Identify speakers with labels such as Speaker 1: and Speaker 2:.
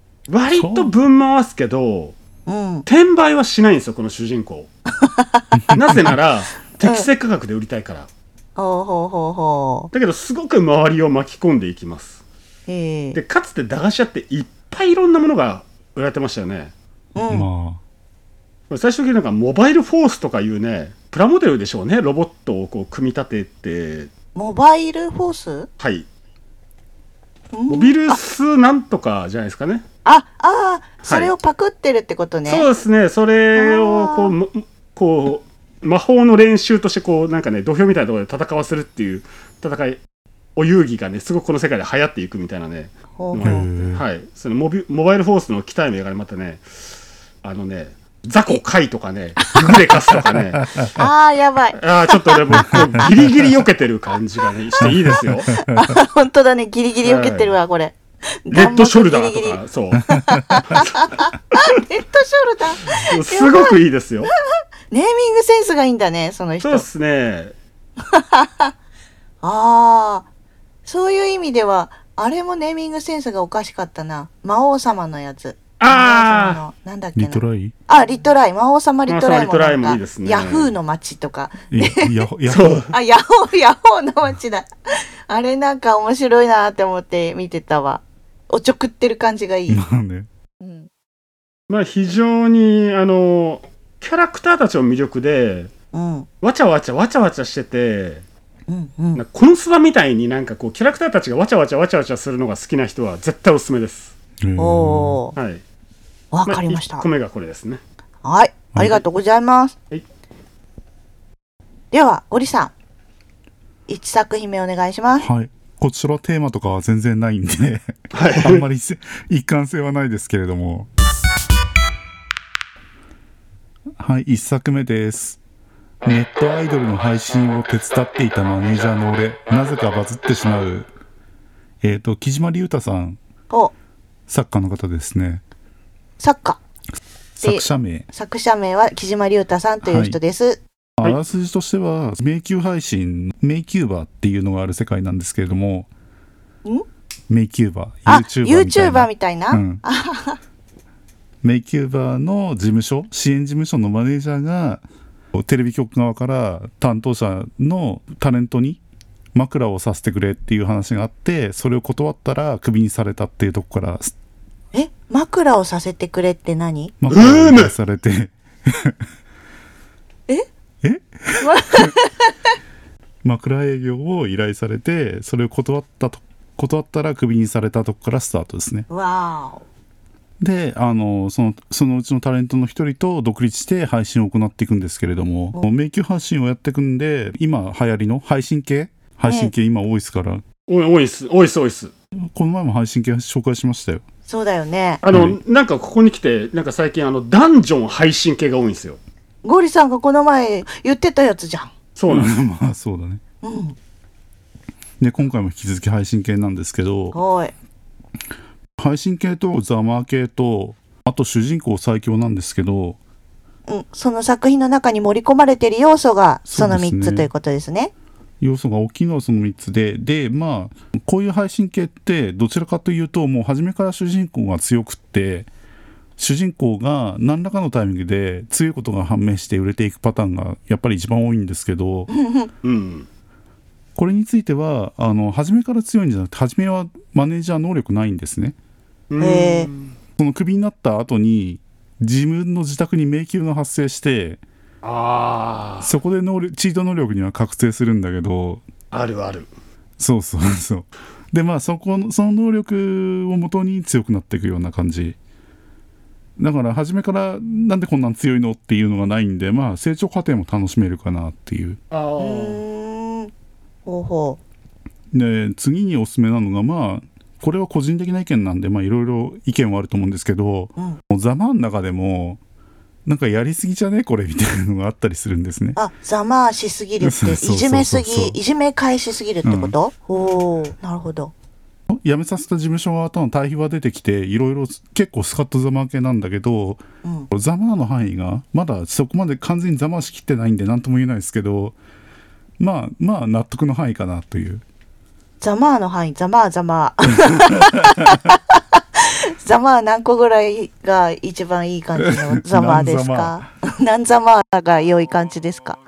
Speaker 1: 割と分回すけど
Speaker 2: うん
Speaker 1: 転売はしないんですよこの主人 公なぜなら適正価格で売りたいから、
Speaker 2: ほうほうほうほ
Speaker 1: だけどすごく周りを巻き込んでいきます
Speaker 2: うへ
Speaker 1: で
Speaker 2: え
Speaker 1: かつて駄菓子屋っていっぱいいろんなものが売られてましたよね
Speaker 2: うん、
Speaker 3: ま
Speaker 1: これ最終的になんかモバイルフォースとかいうねプラモデルでしょうねロボットをこう組み立てて
Speaker 2: モバイルフォース
Speaker 1: はい
Speaker 2: うん
Speaker 1: モビルスなんとかじゃないですかね
Speaker 2: ああーそれをパクってるってことね、
Speaker 1: そうですねそれをこ
Speaker 2: あー
Speaker 1: うむこう魔法の練習としてこうなんかね土俵みたいなところで戦わせるっていう戦いお遊戯がねすごくこの世界で流行っていくみたいなね、
Speaker 2: ほう
Speaker 3: あへ
Speaker 2: ほう
Speaker 3: え
Speaker 1: はいそのモビモバイルフォースの機体名がねまたねあのねザコカイとかねグレカスとかね。
Speaker 2: ああ、やばい。
Speaker 1: ああ、ちょっと俺もうギリギリ避けてる感じがね、していいで すよ。
Speaker 2: あ本当だね。ギリギリ避けてるわ、これ。
Speaker 1: レッドショルダ
Speaker 2: ギ
Speaker 1: ー
Speaker 2: リギ
Speaker 1: と
Speaker 2: リ
Speaker 1: か、 そう。
Speaker 2: レッドショルダー。
Speaker 1: すごくいいですよ。
Speaker 2: ネーミングセンスがいいんだね、その人。
Speaker 1: そうですね。
Speaker 2: ああ、そういう意味では、あれもネーミングセンスがおかしかったな。魔王様のやつ。
Speaker 1: あ
Speaker 2: 魔王様のなんだっけな
Speaker 3: リトライ
Speaker 2: あ、リトライ。魔王様リトライも
Speaker 1: 魔王様リトラ
Speaker 2: な
Speaker 1: イも
Speaker 2: ん
Speaker 1: いい
Speaker 2: か
Speaker 1: ですね
Speaker 2: ヤフーの街とか。
Speaker 3: いや、い
Speaker 1: あ、
Speaker 3: や、
Speaker 1: そう。
Speaker 2: あ、ヤホー、ヤホーの街だ。あれなんか面白いなって思って見てたわ。おちょくってる感じがいい。
Speaker 3: まあね。
Speaker 2: うん。
Speaker 1: まあ非常に、あの、キャラクターたちの魅力で、
Speaker 2: うん。
Speaker 1: わちゃわちゃわちゃわちゃしてて、
Speaker 2: うん。うん。
Speaker 1: なんかコンスバみたいになんかこう、キャラクターたちがわちゃわちゃわちゃわちゃするのが好きな人は絶対おすすめです。
Speaker 3: へー
Speaker 2: おー。
Speaker 1: はい。
Speaker 2: わかりました
Speaker 1: あ、1。個目がこれですね。
Speaker 2: はい。ありがとうございます。
Speaker 1: はい
Speaker 2: では、ゴリさん。一作品目お願いします。
Speaker 3: はい。こちらのテーマとかは全然ないんで、
Speaker 1: は
Speaker 3: あん
Speaker 1: い。
Speaker 3: まりせ一貫性はないですけれども。はい、一作目です。ネットアイドルの配信を手伝っていたマネージャーの俺、なぜかバズってしまう。えっ、と、木島隆太さん、
Speaker 2: お、
Speaker 3: 作家の方ですね。
Speaker 2: 作家。
Speaker 3: 作者名。
Speaker 2: 作者名は木島隆太さんという人です。
Speaker 3: あ
Speaker 1: はい
Speaker 3: らすじとしては、迷宮配信、迷宮バーっていうのがある世界なんですけれども、
Speaker 2: ん
Speaker 3: 迷宮バ
Speaker 2: あ、
Speaker 3: ー、YouTuber みた
Speaker 2: YouTuber。
Speaker 3: いな
Speaker 2: みたいな。
Speaker 3: うんメイキューバーの事務所支援事務所のマネージャーがテレビ局側から担当者のタレントに枕をさせてくれっていう話があってそれを断ったらクビにされたっていうとこからす
Speaker 2: え、枕をさせてくれって何
Speaker 3: 枕を 出されて
Speaker 2: え
Speaker 3: え 枕営業を依頼されてそれを断ったと断ったらクビにされたとこからスタートですね
Speaker 2: わ
Speaker 3: であのそのそのうちのタレントの一人と独立して配信を行っていくんですけれども
Speaker 2: お
Speaker 3: 迷宮配信をやっていくんで今流行りの配信系配信系今多いですから
Speaker 1: 多い多いっす、多いっす、多いっす。
Speaker 3: この前も配信系紹介しましたよ
Speaker 2: お、そうだよね。
Speaker 1: あの、
Speaker 3: はい
Speaker 1: なんかここに来て、なんか最近あの、ダンジョン配信系が多いんですよ。
Speaker 2: ゴリさんがこの前言ってたやつじゃん。
Speaker 1: そうなんです。
Speaker 3: まあそうだね
Speaker 2: うん。
Speaker 3: で今回も引き続き配信系なんですけど
Speaker 2: おい。
Speaker 3: 配信系とザマー系とあと主人公最強なんですけど
Speaker 2: うん、その作品の中に盛り込まれている要素がその
Speaker 3: そうですね
Speaker 2: 3つということですね。
Speaker 3: 要素が大きいのはその3つででまあこういう配信系ってどちらかというともう初めから主人公が強くって主人公が何らかのタイミングで強いことが判明して売れていくパターンがやっぱり一番多いんですけど
Speaker 1: うん。
Speaker 3: これについてはあの初めから強いんじゃなくて初めはマネージャー能力ないんですね。
Speaker 1: うん
Speaker 2: へー
Speaker 3: そのクビになった後に自分の自宅に迷宮が発生して
Speaker 1: あ
Speaker 3: そこで能力チート能力には覚醒するんだけど
Speaker 1: あ、あるある。
Speaker 3: そうそうそう。でまあそこのその能力をもとに強くなっていくような感じ。だから初めからなんでこんなん強いのっていうのがないんでまあ成長過程も楽しめるかなっていう。
Speaker 1: あ
Speaker 2: う
Speaker 1: ー
Speaker 2: ーん。ほうほ
Speaker 3: で次におすすめなのがまあこれは個人的な意見なんでまあいろいろ意見はあると思うんですけど、
Speaker 2: うん
Speaker 3: もうザマンの中でもなんかやりすぎじゃねこれみたいなのがあったりするんですね
Speaker 2: う。。あ、ざまあしすぎるって、
Speaker 3: そう
Speaker 2: い
Speaker 3: そうそうそ
Speaker 2: じ
Speaker 3: う
Speaker 2: めすぎ、いじめ返しすぎるってこと、おーなるほど。
Speaker 3: 辞めさせた事務所側との対比は出てきていろいろ結構スカッとザマー系なんだけど、
Speaker 2: うん
Speaker 3: ザマーの範囲がまだそこまで完全にザマーしきってないんで何とも言えないですけどまあまあ納得の範囲かなという
Speaker 2: ざまあの範囲、ざまあざまあ。 ざまあ何個ぐらいが一番いい感じ のざまあですか何ざまあが良い感じですか